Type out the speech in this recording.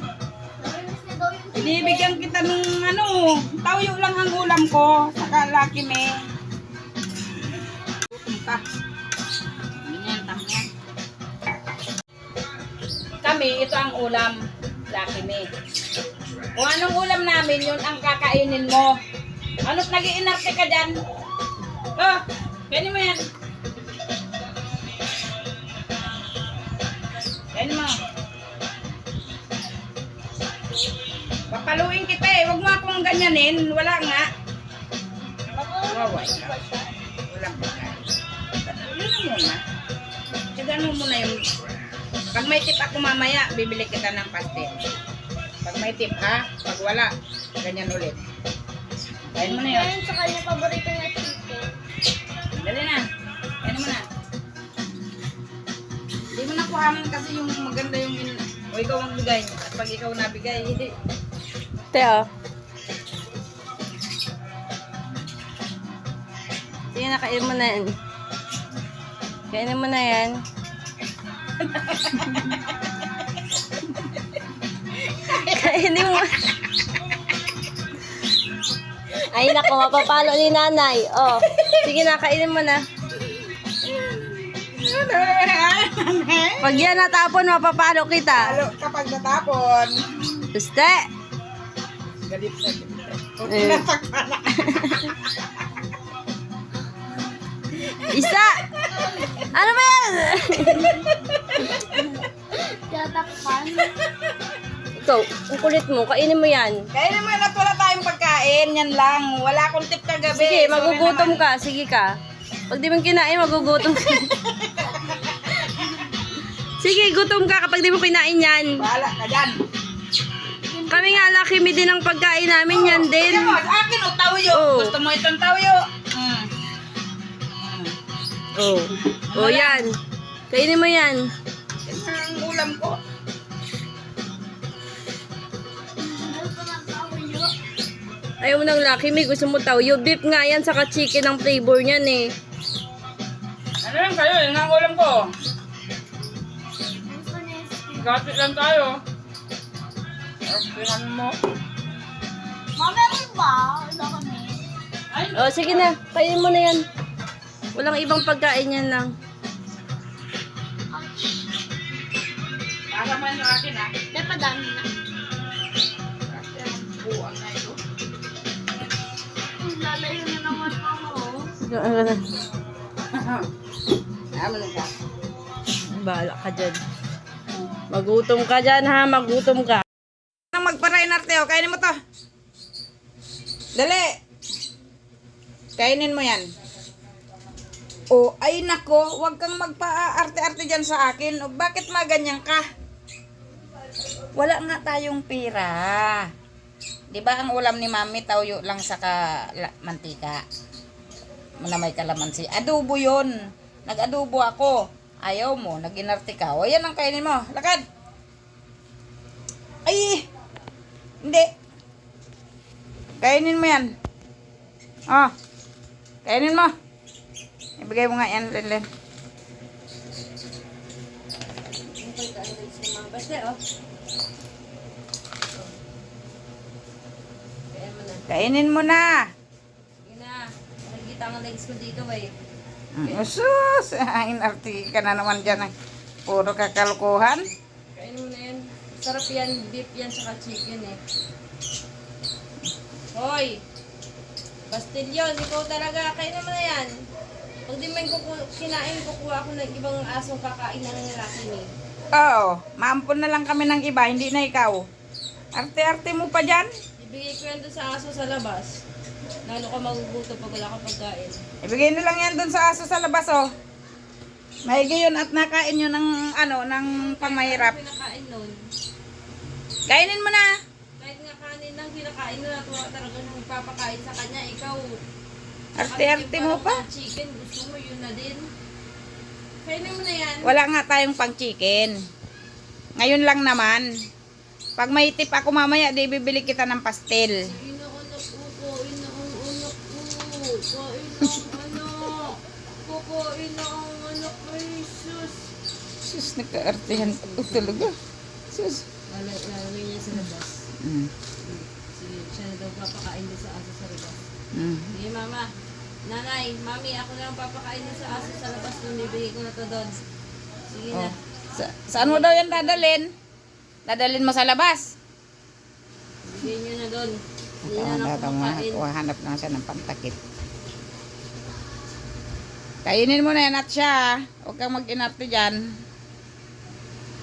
Binibigyan kita ng ano, tawyo lang ang ulam ko. Saka laki me. Gutom ka. Ganyan. Kami, ito ang ulam. Laki me. Kung anong ulam namin, yun ang kakainin mo. Ano't nag-iinarte ka dyan? Oh, ganyan mo yan. Ganyan mo. Papaluin kita eh. Huwag mo akong ganyanin. Wala nga. Waway ka. Walang pagkain. Yun na muna. Tigan mo muna yung... Pag may tip ako mamaya, bibili kita ng pastel. Pag may tip ha, pag wala, ganyan ulit. Kain mo na yun. Yan sa kanya paborito niya chicken. Dali na. Kain mo na. Hindi mo na kuhaman kasi yung maganda yung... In... O ikaw ang bigay. At pag ikaw nabigay, hindi. Teo. Sige na, kainin mo na yan. Kainin mo na yan. kainin mo. Ay, nako, mapapalo ni nanay. Oh, sige na, kainin mo na. Pag yan natapon, mapapalo kita. Lalo kapag natapon. Guste. Galit na. Kung Eh. tinatakpan na. Isa! Ano ba yan? Tatakpan. Ikaw, ang kulit mo, kainin mo yan. Kaya naman at wala tayong pagkain, yan lang. Wala akong tip kagabi. Sige, Sorry magugutom naman. ka. Sige ka. Pag di mo kinain, magugutom ka. Sige, gutom ka kapag di mo kinain yan. Bahala ka dyan. Kami nga, laki me din ang pagkain namin yan din. Tingnan mo, sa akin o tawyo. Oo. Gusto mo itong tawyo? Mm. Oh. Oh, yan. Kainin mo yan. Yan ang ulam ko. Ayaw mo ng laki me, gusto mo tawyo. Beef nga yan, saka chicken ang flavor niyan eh. Lang kayo? Yan ang ulam ko. Gati lang tayo. Tingnan mo. Mami, ano ba? Wala kami. Ay, Oh, sige na. Kainin mo na yan. Walang ibang pagkain yan lang. para man yung akin ah. Kaya padami na. Kasi ang buwan na ito. Lalayo na naman ako. Ano na? Bahala ka dyan. Magutom ka dyan ha, magutom ka. Magparain arte, o. Kainin mo to. Dali. Kainin mo yan. O, ay nako, wag kang magpa-arte-arte dyan sa akin. O, bakit maganyan ka? Wala nga tayong pera. Di ba ang ulam ni mami, tawyo lang sa mantika. Na may kalamansi. Adobo yon. Nag-adobo ako. Ayaw mo, nag-inarte ka. O, yan ang kainin mo. Lakad. Ay! Hindi. Kainin mo yan. Oh. Kainin mo. Ibigay mo nga yan, Lenlen. Kainin mo na. Sige na. Nakikita ang legs ko dito eh. Sus! Inarti ka na naman dyan. eh. Puro kakalkuhan. Kainin mo na yan. Sarap yan, beef yan, saka chicken eh. Hoy! Bastilyon, ikaw talaga. Kainin mo na yan. Pag di man kuku kinain, kukuha ako ng ibang asong kakain ng lalaki ni. Oo. Maampun na lang kami ng iba, hindi na ikaw. Arte-arte mo pa dyan. Ibigay ko yan sa aso sa labas. Lalo ka magugutom pag wala ka pagkain. Ibigay na lang yan dun sa aso sa labas, oh. Maigi yun at nakain yun ng, ano, ng. Pinakain nun. Kainin mo na. Kahit nga kanin lang pinakain nun at wala talaga nang papakain sa kanya, ikaw. Arte-arte mo pa. Chicken, gusto mo yun na din. Kainin mo na yan. Wala nga tayong pang chicken. Ngayon lang naman. Pag may tip ako mamaya, di bibili kita ng pastel. Inaanak ko, kain na ang anak ko. Na ang anak. Kakain na ang anak ko, Jesus. Sus, nagkaartehan ko talaga. Sus. Lalagay niya sa labas. Mm. Sige, siya na daw papakain din sa aso sa labas. Mm. Sige, mama. Nanay, mami, ako na lang papakain din sa aso sa labas doon. Bibigay ko na to doon. Sige na. Oh. Sa, saan mo daw yan dadalhin? Dadalhin mo sa labas? Bigay niyo na doon. Hindi na kumakain. hanap na siya ng pantakip. Kainin mo na yan at siya. Huwag kang mag-inarte dyan.